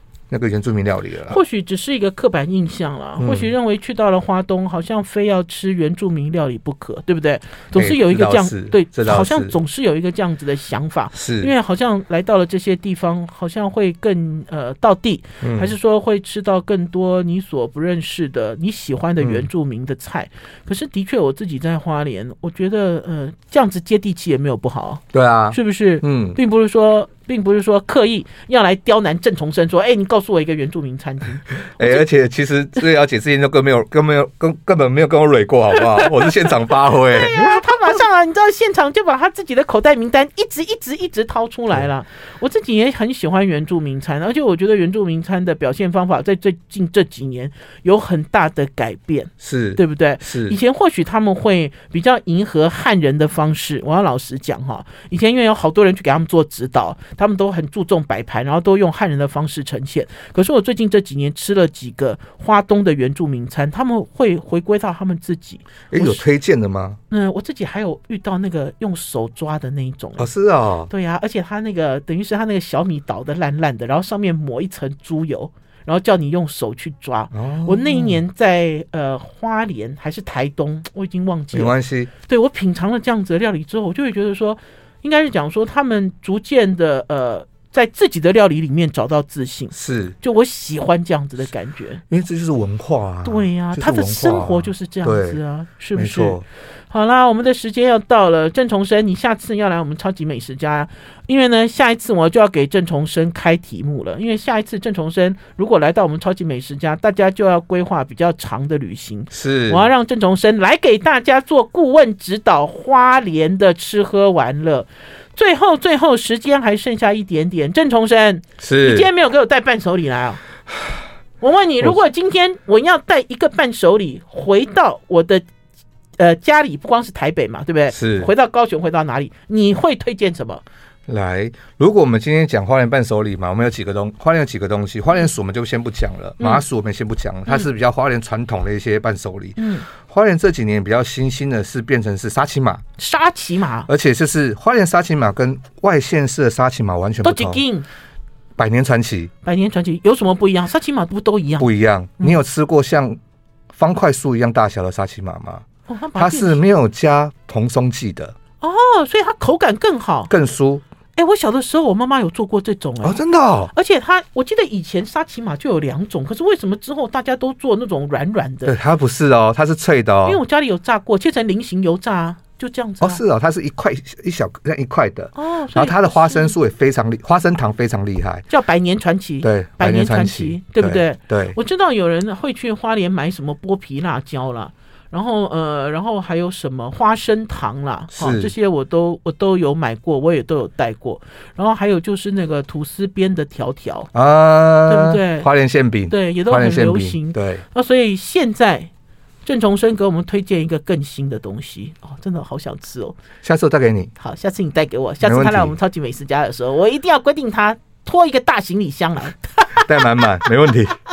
那个原住民料理了啦。或许只是一个刻板印象啦，啊嗯或许认为去到了花东，好像非要吃原住民料理不可，对不对？总是哎有一个这样这倒是对这，倒是好像总是有一个这样子的想法。是因为好像来到了这些地方，好像会更呃到地，嗯还是说会吃到更多你所不认识的、你喜欢的原住民的菜。嗯可是的确，我自己在花莲，我觉得呃这样子接地气也没有不好啊，对啊，是不是？嗯，并不是说，并不是说刻意要来刁难郑重生，说，哎、你告诉我一个原住民餐厅，哎、而且其实瑞瑶姐之前都根本没有、根本没有、根根本没有跟我蕊过，好不好？我是现场发挥，啊，他马上样啊，你知道现场就把他自己的口袋名单一直一直一直掏出来了。我自己也很喜欢原住民餐，而且我觉得原住民餐的表现方法在最近这几年有很大的改变，是，对不对？是以前或许他们会比较迎合汉人的方式，我要老实讲哈，以前因为有好多人去给他们做指导，他们都很注重摆盘，然后都用汉人的方式呈现。可是我最近这几年吃了几个花东的原住民餐，他们会回归到他们自己。哎，我有是推荐的吗？嗯，我自己还有遇到那个用手抓的那一种。哦，是哦，对呀、而且他那个等于是他那个小米捣的烂烂的，然后上面抹一层猪油，然后叫你用手去抓。哦，我那一年在呃花莲还是台东，我已经忘记没了。关系，对我品尝了这样子的料理之后，我就会觉得说，应该是讲说他们逐渐的呃，在自己的料理里面找到自信。是就我喜欢这样子的感觉，因为这就是文化啊，对呀、这是他的文化生啊活就是这样对子啊，是不没是？错，好啦，我们的时间要到了，郑重生，你下次要来我们超级美食家，因为呢，下一次我就要给郑重生开题目了，因为下一次郑重生如果来到我们超级美食家，大家就要规划比较长的旅行。是我要让郑重生来给大家做顾问指导花莲的吃喝玩乐。最后，最后时间还剩下一点点，郑重生，你是今天没有给我带伴手礼来啊、我问你，我如果今天我要带一个伴手礼回到我的呃家里，不光是台北嘛，对不对？是回到高雄，回到哪里？你会推荐什么？来，如果我们今天讲花莲伴手礼嘛，我们有几个东，花莲有几个东西，花莲薯我们就先不讲了，嗯麻薯我们先不讲了，它是比较花莲传统的一些伴手礼。嗯，花莲这几年比较新兴的是变成是沙琪玛，沙琪玛而且就是花莲沙琪玛跟外县市的沙琪玛完全都不几同，斤？百年传奇百年传奇有什么不一样？沙琪玛不都一样？不一样。嗯你有吃过像方块树一样大小的沙琪玛吗？哦它把它它是没有加蓬松剂的，哦，所以它口感更好。更酥哎，我小的时候，我妈妈有做过这种哎、哦，真的哦，而且它，我记得以前沙琪玛就有两种，可是为什么之后大家都做那种软软的对，？它不是哦，它是脆的哦因为，我家里有炸过，切成菱形油炸啊，就这样子、啊。哦是哦，它是一块一小像一块的，哦，所然以后它的花生是素也非常厉，花生糖非常厉害，叫百年传奇。，对，百年传传奇对不对？对，我知道有人会去花莲买什么剥皮辣椒啦，然后呃，然后还有什么花生糖啦，哈、是这些我都我都有买过，我也都有带过。然后还有就是那个吐司边的条条，啊，对不对花莲馅饼，对，也都花很莲馅流饼，行。对，那啊所以现在。郑重生给我们推荐一个更新的东西哦，真的好想吃哦！下次我带给你，好，下次你带给我，下次没问他题来我们超级美食家的时候，我一定要规定他拖一个大行李箱来。带 满满，没问题。